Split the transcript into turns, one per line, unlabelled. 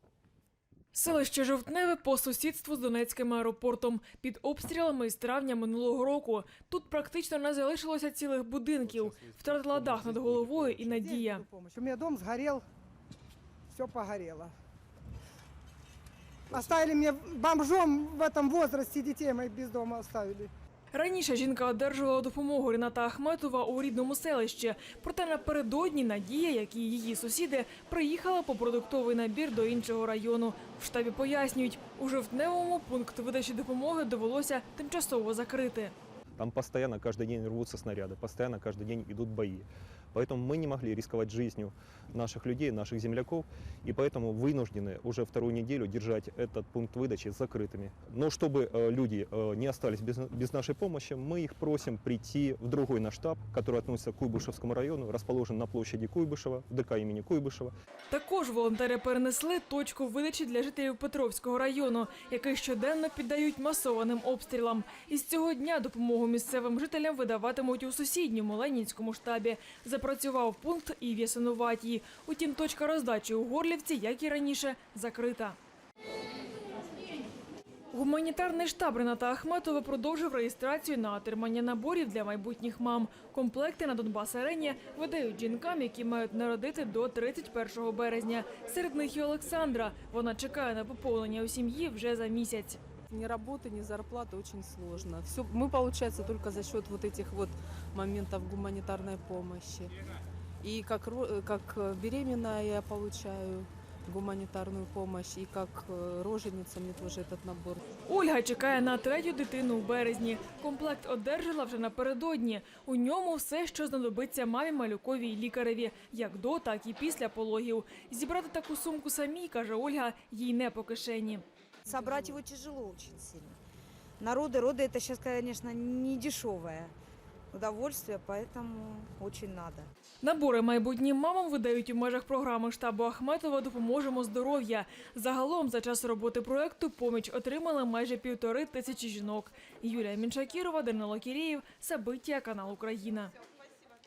Селище Жовтневе по сусідству з Донецьким аеропортом. Під обстрілами з травня минулого року. Тут практично не залишилося цілих будинків. Втратила дах над головою і надія.
У мене дом згорів, все погорело. Оставили мне бомжом в этом віці дітей моїх без дому оставили.
Раніше жінка одержувала допомогу Ріната Ахметова у рідному селищі. Проте напередодні Надія, як і її сусіди, приїхала по продуктовий набір до іншого району. В штабі пояснюють, у жовтневому пункт видачі допомоги довелося тимчасово закрити.
Там постійно кожен день рвуться снаряди, постійно кожен день йдуть бої. Поэтому мы не могли рисковать жизнью наших людей, наших земляков, и поэтому вынуждены уже вторую неделю держать этот пункт выдачи закрытыми. Но чтобы э, люди э, не остались без, без нашей помощи, мы их просим прийти в другой наш штаб, который относится к Куйбышевскому району, расположен на площаді Куйбышева, в ДК імені Куйбышева.
Також волонтери перенесли точку видачі для жителів Петровського району, який щоденно піддають масованим обстрілам. І з цього дня допомогу місцевим жителям видаватимуть у сусідньому Ленінському штабі. За Запрацював пункт і в Ясинуватії. Утім, точка роздачі у Горлівці, як і раніше, закрита. Гуманітарний штаб Рената Ахметова продовжив реєстрацію на отримання наборів для майбутніх мам. Комплекти на Донбас Арені видають жінкам, які мають народити до 31 березня. Серед них і Олександра. Вона чекає на поповнення у сім'ї вже за місяць
ни работы, ни зарплаты очень сложно. Все, мы, получается, только за счет вот этих вот моментов гуманитарной помощи. И как, э, как э, беременная я получаю гуманітарну допомогу і як э, рожениця мені теж цей набор.
Ольга чекає на третю дитину у березні. Комплект одержала вже напередодні. У ньому все, що знадобиться мамі малюковій лікареві, як до, так і після пологів. Зібрати таку сумку самій каже Ольга, їй не по кишені.
Собрать его тяжело очень сильно. Народы, роды это сейчас, конечно, не дешевое удовольствие, поэтому очень надо.
Набори майбутнім мамам видають у межах програми штабу Ахметова Допоможемо здоров'я. Загалом за час роботи проекту поміч отримали майже півтори тисячі жінок. Юлія Міншакірова, Данило Кірєєв, Сабиття, канал Україна.